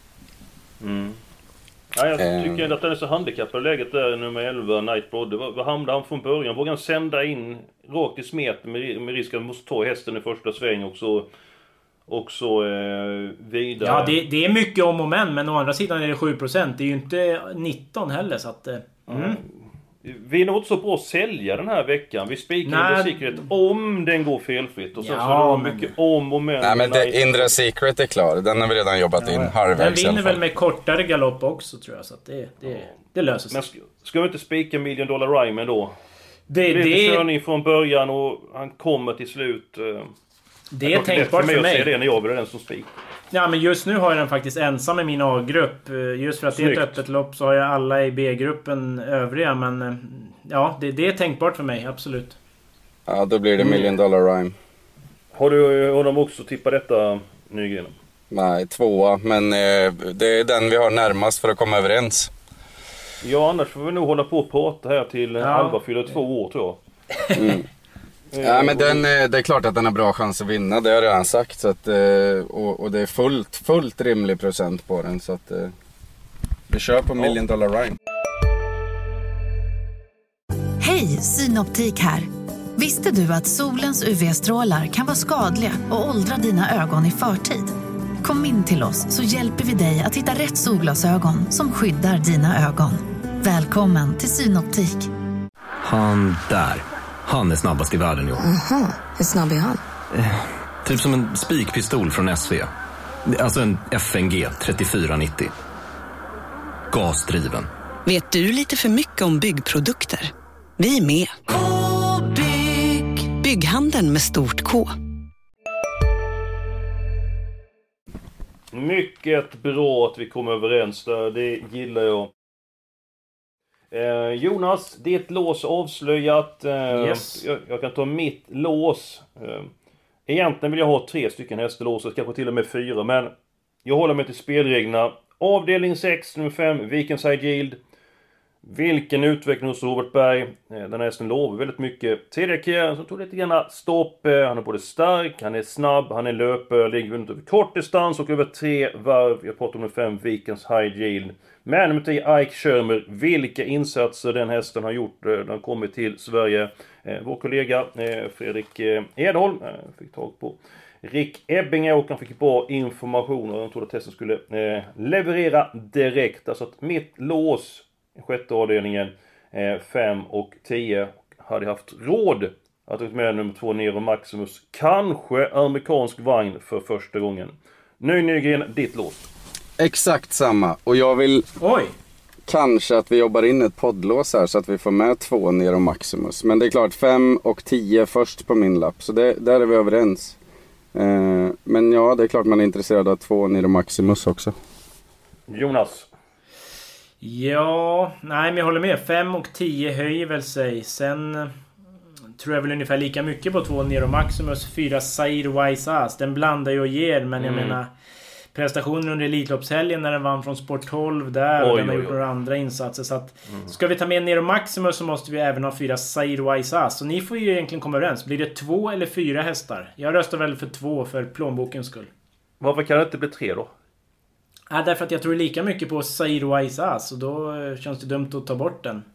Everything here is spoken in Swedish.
Mm. Ja, jag Eh. tycker ändå att den är så handikappad läget där nummer 11, Nightblood. Vad vad hamnade han från början? Vågar han sända in rakt i smet med, med risk att han måste ta hästen i första sväng och så... Och så eh, vidare. Ja, det, det är mycket om och men, men å andra sidan är det 7%. Det är ju inte 19 heller, så att... eh, Mm. Vi är nog inte så bra att sälja den här veckan. Vi spikar. Indra Secret om den går felfritt. Och sen Ja, så är det men- mycket om och men. Nej men det, Indra Secret är klar. Den har vi redan jobbat in Den halvvägs alla vinner väl med kortare galopp också, tror jag. Så att det, det, det löser sig. Men ska, ska vi inte spika Million Dollar Rhyme då? Det, Det lite det, körning från början och han kommer till slut. eh, det är tänkbart för att säga mig. det när jag blir den som spik. Ja, men just nu har jag den faktiskt ensam i min A-grupp. Eh, Just för att det är Snyggt. ett öppet lopp så har jag alla i B-gruppen övriga. Men eh, ja, det, det är tänkbart för mig. Absolut. Ja, då blir det Million Dollar Rhyme. Har du honom också tippat detta Nygren? Nej, tvåa. Men eh, det är den vi har närmast för att komma överens. Ja, annars får vi nog hålla på och prata här till Ja. Alva fyller två år tror jag. Mm. Eh, Ja, men den, eh, det är klart att den har bra chans att vinna, det har jag redan sagt. Så att, eh, och, och det är fullt, fullt rimlig procent på den. Så att, eh, vi kör på Million Dollar Rhyme. Hej, Synoptik här. Visste du att solens UV-strålar kan vara skadliga och åldra dina ögon i förtid? Kom in till oss så hjälper vi dig att hitta rätt solglasögon som skyddar dina ögon. Välkommen till Synoptik. Han där. Han är snabbast i världen i år. Hur snabb är han? Typ som en spikpistol från SV. Alltså en FNG 3490. Gasdriven. Vet du lite för mycket om byggprodukter? Vi är med. bygg Bygghandeln med stort K. Mycket bra att vi kom överens där, det gillar jag. Eh, Jonas, ditt lås avslöjat. Eh, Yes. jag, jag kan ta mitt lås. Eh, egentligen vill jag ha tre stycken hästelåset, kanske till och med fyra, men jag håller mig till spelreglerna. Avdelning 6, nummer 5, Vikenside Yield. Vilken utveckling hos Robert Berg. Eh, Den här hästen lovar väldigt mycket. Tidigare karriären så tog lite grann stopp. Eh, Han är både stark, han är snabb, han är löpare, ligger vunnit över kort distans och över tre varv. Jag pratar om nummer 5, Vikens High Yield. Men nummer 10, Ike Schirmer. Vilka insatser den hästen har gjort eh, när den kommit till Sverige. Eh, vår kollega eh, Fredrik Edholm fick tag på Rick Ebbinge och han fick bra information och de trodde att hästen skulle eh, leverera direkt. Alltså att mitt lås sjätte avdelningen 5 och 10 hade haft råd att ta med nummer 2 Nero Maximus. Kanske amerikansk vagn för första gången. Nu Nygren, ditt lås. Exakt samma. Och jag vill Oj! kanske att vi jobbar in ett poddlås här så att vi får med två Nero Maximus. Men det är klart, fem och tio först på min lapp. Så det, där är vi överens. Eh, men ja, det är klart man är intresserad av två Nero Maximus också. Jonas. Ja, nej men jag håller med. 5 och 10 höjer väl sig. Sen eh, tror jag väl ungefär lika mycket på två Nero Maximus. 4 Zaire Wise Ass. Den blandar ju och ger, men jag Mm. menar... Prestationen under Elitloppshelgen när den vann från Sport 12 där och Oj, den har oj, gjort oj. några andra insatser. Så att ska vi ta med Nero Maximus så måste vi även ha fyra Zaire Wise Ass. Så ni får ju egentligen komma överens. Blir det två eller fyra hästar? Jag röstar väl för två för plånbokens skull. Varför kan det inte bli tre då? Ja, därför att jag tror lika mycket på Zaire Wise Ass och då känns det dumt att ta bort den.